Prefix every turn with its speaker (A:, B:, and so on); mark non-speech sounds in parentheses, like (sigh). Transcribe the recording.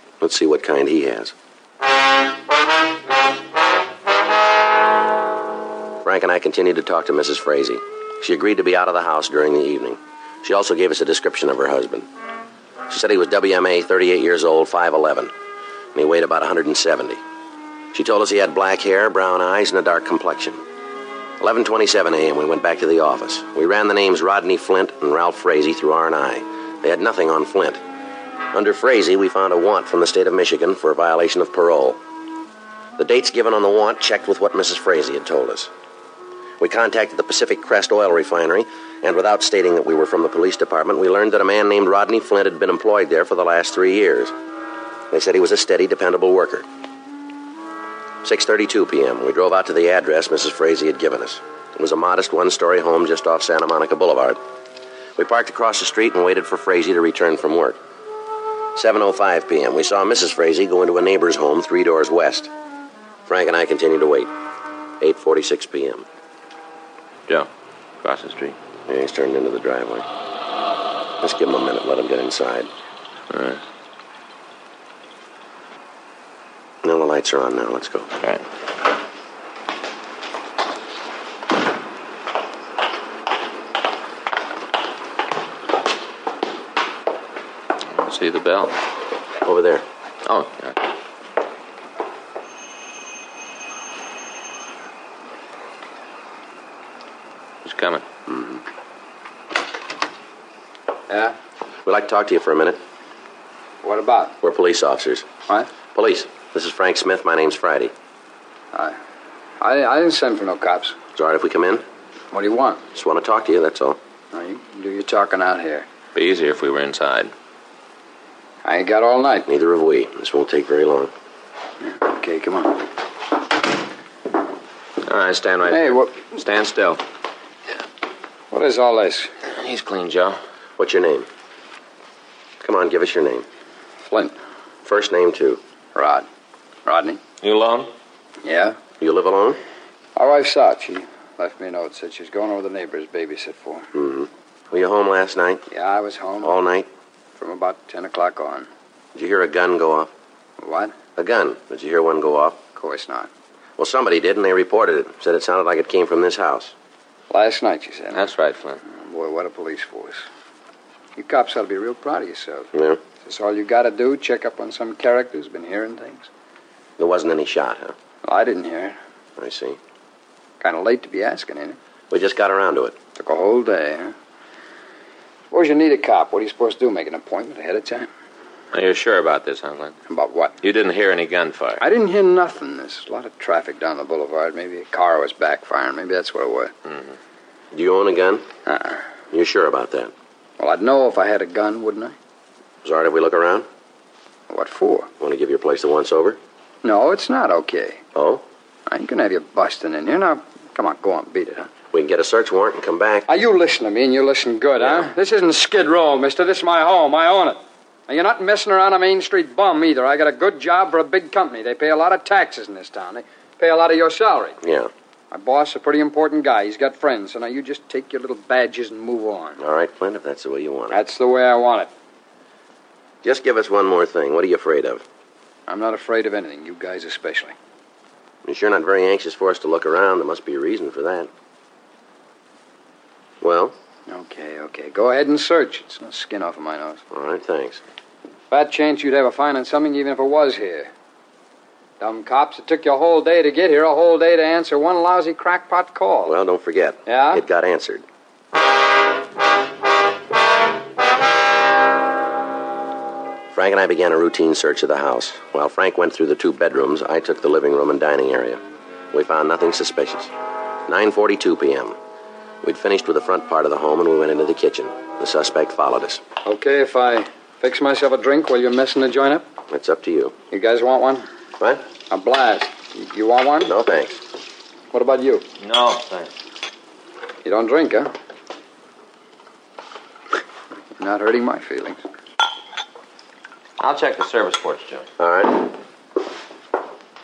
A: Let's see what kind he has. Frank and I continued to talk to Mrs. Frazee. She agreed to be out of the house during the evening. She also gave us a description of her husband. She said he was WMA, 38 years old, 5'11, and he weighed about 170. She told us he had black hair, brown eyes, and a dark complexion. 11:27 a.m. We went back to the office. We ran the names Rodney Flint and Ralph Frazee through R&I. They had nothing on Flint. Under Frazee, we found a want from the state of Michigan for a violation of parole. The dates given on the want checked with what Mrs. Frazee had told us. We contacted the Pacific Crest Oil Refinery, and without stating that we were from the police department, we learned that a man named Rodney Flint had been employed there for the last three years. They said he was a steady, dependable worker. 6:32 p.m. We drove out to the address Mrs. Frazee had given us. It was a modest one-story home just off Santa Monica Boulevard. We parked across the street and waited for Frazee to return from work. 7:05 p.m. We saw Mrs. Frazee go into a neighbor's home 3 doors west. Frank and I continued to wait. 8:46 p.m.
B: Joe, across the street.
A: Yeah, he's turned into the driveway. Let's give him a minute, let him get inside.
B: All right.
A: No, the lights are on now. Let's go.
B: All right. I don't See the bell.
A: Over there.
B: Oh, yeah. Who's coming?
C: Yeah?
A: We'd like to talk to you for a minute.
C: What about?
A: We're police officers.
C: What?
A: Police. This is Frank Smith. My name's Friday.
C: I, I, I didn't send for no cops.
A: It's all right if we come in?
C: What do you want?
A: Just want to talk to you, that's all.
C: Now, you do your talking out here.
B: Be easier if we were inside.
C: I ain't got all night.
A: Neither have we. This won't take very long.
C: Okay, come on.
B: All right, stand right.
C: Hey, what,
B: Stand still.
C: what is all this?
B: He's clean, Joe.
A: What's your name? Come on, give us your name.
C: Flint.
A: First name, too.
C: Rod. Rodney?
B: You alone?
C: Yeah?
A: You live alone?
C: My wife's out. She left me a note, said she's going over to the neighbor's to babysit for. her.
A: Mm-hmm. Were you home last night?
C: Yeah, I was home
A: All night?
C: from about 10 o'clock on.
A: Did you hear a gun go off?
C: What?
A: A gun. Did you hear one go off?
C: Of course not.
A: Well, somebody did, and they reported it. Said it sounded like it came from this house.
C: Last night, she said.
B: That's right, Flint.
C: Boy, what a police force. You cops ought to be real proud of yourselves.
A: Yeah?
C: That's all you got to do, check up on some character who's been hearing things.
A: There wasn't any shot, huh?
C: Well, I didn't hear.
A: I see.
C: Kind of late to be asking, ain't it?
A: We just got around to it.
C: Took a whole day, huh? Suppose you need a cop. What are you supposed to do? Make an appointment ahead of time?
B: Now, you're sure about this, huh, Flint?
C: About what?
B: You didn't hear any gunfire.
C: I didn't hear nothing. There's a lot of traffic down the boulevard. Maybe a car was backfiring. Maybe that's what it was.
A: Do you own a gun?
C: Uh-uh.
A: You're sure about that?
C: Well, I'd know if I had a gun, wouldn't I?
A: Is it all right if we look around?
C: What for?
A: Want to give your place a once over?
C: No, it's not okay.
A: Oh?
C: I ain't gonna have you busting in here. Now, come on, go on, beat it, huh?
A: We can get a search warrant and come back.
C: Now, you listen to me, and you listen good, huh? This isn't Skid Row, mister. This is my home. I own it. And you're not messing around a Main Street bum either. I got a good job for a big company. They pay a lot of taxes in this town. They pay a lot of your salary.
A: Yeah.
C: My boss is a pretty important guy. He's got friends. So now you just take your little badges and move on.
A: All right, Flint, if that's the way you want it.
C: That's the way I want it.
A: Just give us one more thing. What are you afraid of?
C: I'm not afraid of anything, you guys especially.
A: You're sure not very anxious for us to look around. There must be a reason for that. Well,
C: Okay, okay. Go ahead and search. It's no skin off of my nose.
A: all right, thanks.
C: Fat chance you'd have a fine on something even if it was here. Dumb cops, it took you a whole day to get here, a whole day to answer one lousy crackpot call.
A: Well, don't forget.
C: Yeah?
A: It got answered. Frank and I began a routine search of the house. While Frank went through the two bedrooms, I took the living room and dining area. We found nothing suspicious. 9:42 p.m. We'd finished with the front part of the home and we went into the kitchen. The suspect followed us.
C: Okay, if I fix myself a drink while you're messing the joint up?
A: It's up to you.
C: You guys want one?
A: What?
C: A blast. You- You want one?
A: No, thanks.
C: What about you?
B: No, thanks.
C: You don't drink, huh? (laughs) You're not hurting my feelings.
B: I'll check the service ports, Joe.
A: All right.